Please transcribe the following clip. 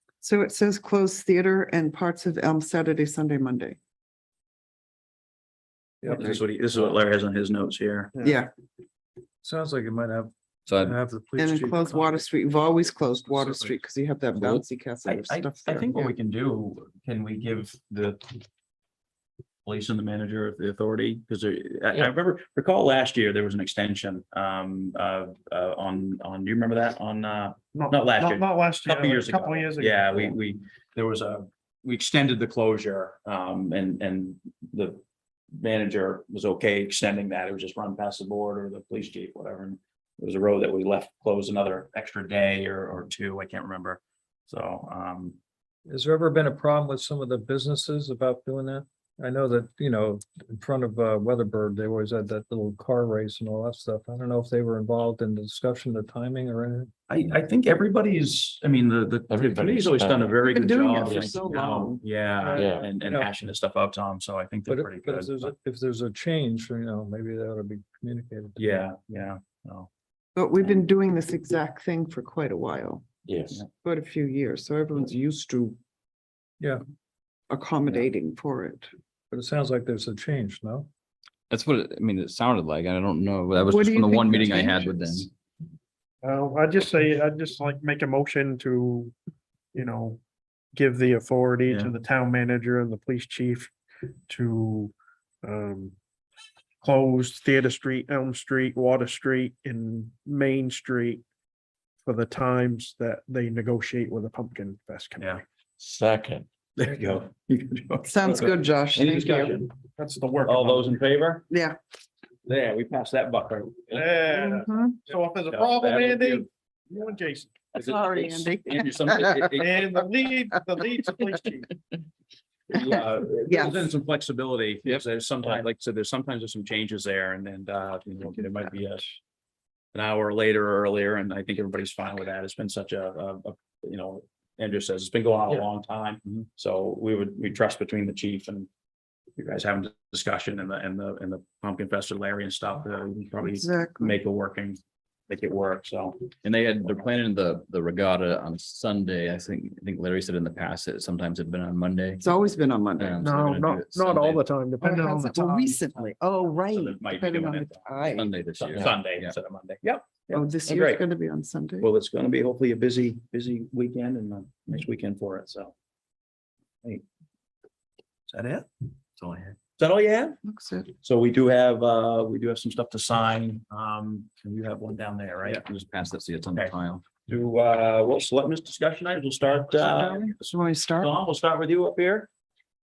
so it says closed theater and parts of Elm Saturday, Sunday, Monday. Yep. This is what he, this is what Larry has on his notes here. Yeah, Sounds like it might have, So I- have the. police and then chief close come. Water Street. You've always closed Water Certainly. Street because you have that Well, bouncy castle I, of I, stuff. I there, think what yeah. we can do, can we give the police and the manager the authority? Because I, I remember, recall last year, there was an extension, um, uh, uh, on, on, do you remember that? On, uh, not last year. Not, not last year. couple like a years ago. Couple years ago. Yeah, we, we, there was a, we extended the closure, um, and, and the manager was okay extending that. It was just run past the board or the police chief, whatever. And It was a road that we left closed another extra day or, or two. I can't remember. So, um, Has there ever been a problem with some of the businesses about doing that? I know that, you know, in front of uh, Weatherbird, they always had that little car race and all that stuff. I don't know if they were involved in the discussion, the timing or anything. I, I think everybody's, I mean, the, the- the, committee's always done a very Been good doing it job. for like, so you know, long. Yeah, Yeah. and, and Uh, Yeah. hashing this stuff out, Tom. So I think But they're if, pretty but if good. there's, a- if there's a change, you know, maybe that ought to be communicated. Yeah, yeah. So, But we've been doing this exact thing for quite a while, Yes, quite a few years, so everyone's used to. Yeah. Accommodating for it. But it sounds like there's a change, no? that's what, it- I mean, it sounded like, I don't know, that was What just do from you the one think the meeting I had change with them. is? Uh, I'd just say, I'd just like make a motion to, you know, give the authority Yeah. to the town manager and the police chief to um close Theater Street, Elm Street, Water Street and Main Street for the times that they negotiate with the Pumpkin Fest Committee. second. there you go. You can do it. Sounds good, Josh. Any Thank you. discussion? That's the work. All those in favor? Yeah. There, we passed that bucker. Uh, Yeah, Mhm. Uh, so if there's a Yeah, problem, that'll Andy, do. you and Jason, Sorry, It's- Andy. Andy, some- it- it- and the lead, the lead's the police chief. yeah, it Yes. gives them uh, some flexibility, because there's sometimes, like, so there's sometimes there's some changes there, and then, uh, you know, it might be a. An hour later or earlier, and I think everybody's fine with that, it's been such a, a, a- you know, Andrew says, it's been going on a Yeah. long time, so we would, we trust between the chief and. You guys having a discussion and the, and the, and the pumpkin fest with Larry and stuff, uh, we can probably Exactly. make it working, make it work, so. And they had, they're planning the, the regatta on Sunday. I think, I think Larry said in the past, it sometimes had been on Monday. It's always been on Monday. Um, so they're No, gonna do not, it not Sunday- all the time, Or depending on has the it- well, time. Recently, oh, right. they might be Depending doing on it the time. Sunday this year. Sunday Yeah. instead of Monday, yep. Oh, this Oh, year's great. gonna be on Sunday. Well, it's gonna be hopefully a busy, busy weekend and a nice weekend for it, so. Hey. Is that it? Is That's all I had. that all you have? Looks it. So we do have, uh, we do have some stuff to sign, um, and you have one down there, right? Yeah, just pass that, so it's on the Okay. pile. Do, uh, well, selectmen's discussion items, we'll start, uh, Should we start? Don, we'll start with you up here.